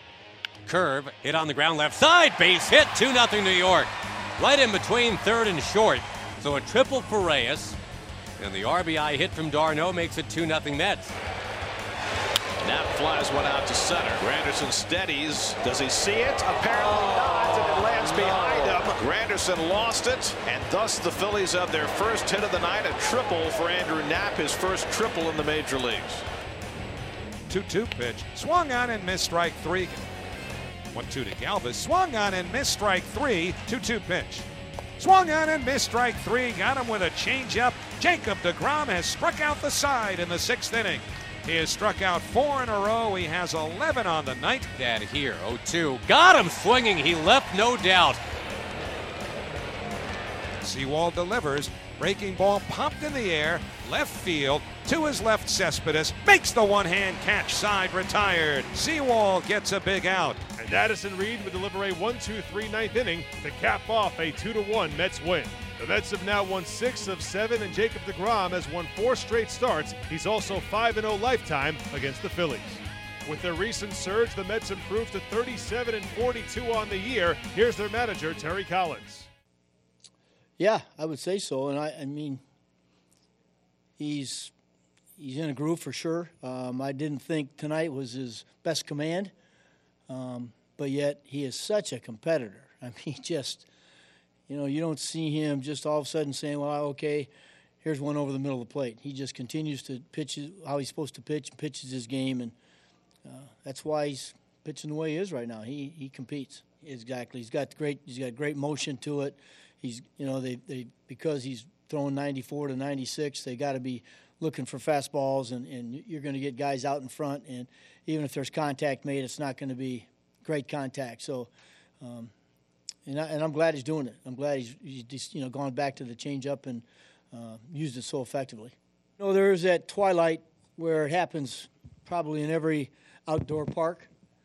Curve hit on the ground left side, base hit 2 0 New York. Right in between third and short. So a triple for Reyes. And the RBI hit from d'Arnaud makes it 2 0 Mets. Knapp flies one out to center. Granderson steadies. Does he see it? Apparently not, and it lands behind him. Granderson lost it, and thus the Phillies have their first hit of the night, a triple for Andrew Knapp, his first triple in the major leagues. 2-2 pitch. Swung on and missed strike three. 1-2 to Galvis. Swung on and missed strike three. 2-2 pitch. Swung on and missed strike three. Got him with a changeup. Jacob DeGrom has struck out the side in the sixth inning. He has struck out four in a row. He has 11 on the night. That here, 0-2. Got him swinging. He left no doubt. Sewald delivers. Breaking ball popped in the air. Left field. To his left, Cespedes makes the one hand catch. Side retired. Sewald gets a big out. And Addison Reed would deliver a 1 2 3 ninth inning to cap off a 2 1 Mets win. The Mets have now won six of seven, and Jacob DeGrom has won four straight starts. He's also 5 0 lifetime against the Phillies. With their recent surge, the Mets improved to 37 and 42 on the year. Here's their manager, Terry Collins. Yeah, I would say so. And I, I mean, he's he's in a groove for sure. Um, I didn't think tonight was his best command, um, but yet he is such a competitor. I mean, just, you know, you don't see him just all of a sudden saying, "Well, okay, here's one over the middle of the plate." He just continues to pitch how he's supposed to pitch, and pitches his game, and uh, that's why he's pitching the way he is right now. He he competes exactly. He's got great. He's got great motion to it he's you know they, they because he's throwing 94 to 96 they got to be looking for fastballs and, and you're going to get guys out in front and even if there's contact made it's not going to be great contact so um, and, I, and I'm glad he's doing it I'm glad he's, he's just, you know gone back to the changeup and uh, used it so effectively you know there's that twilight where it happens probably in every outdoor park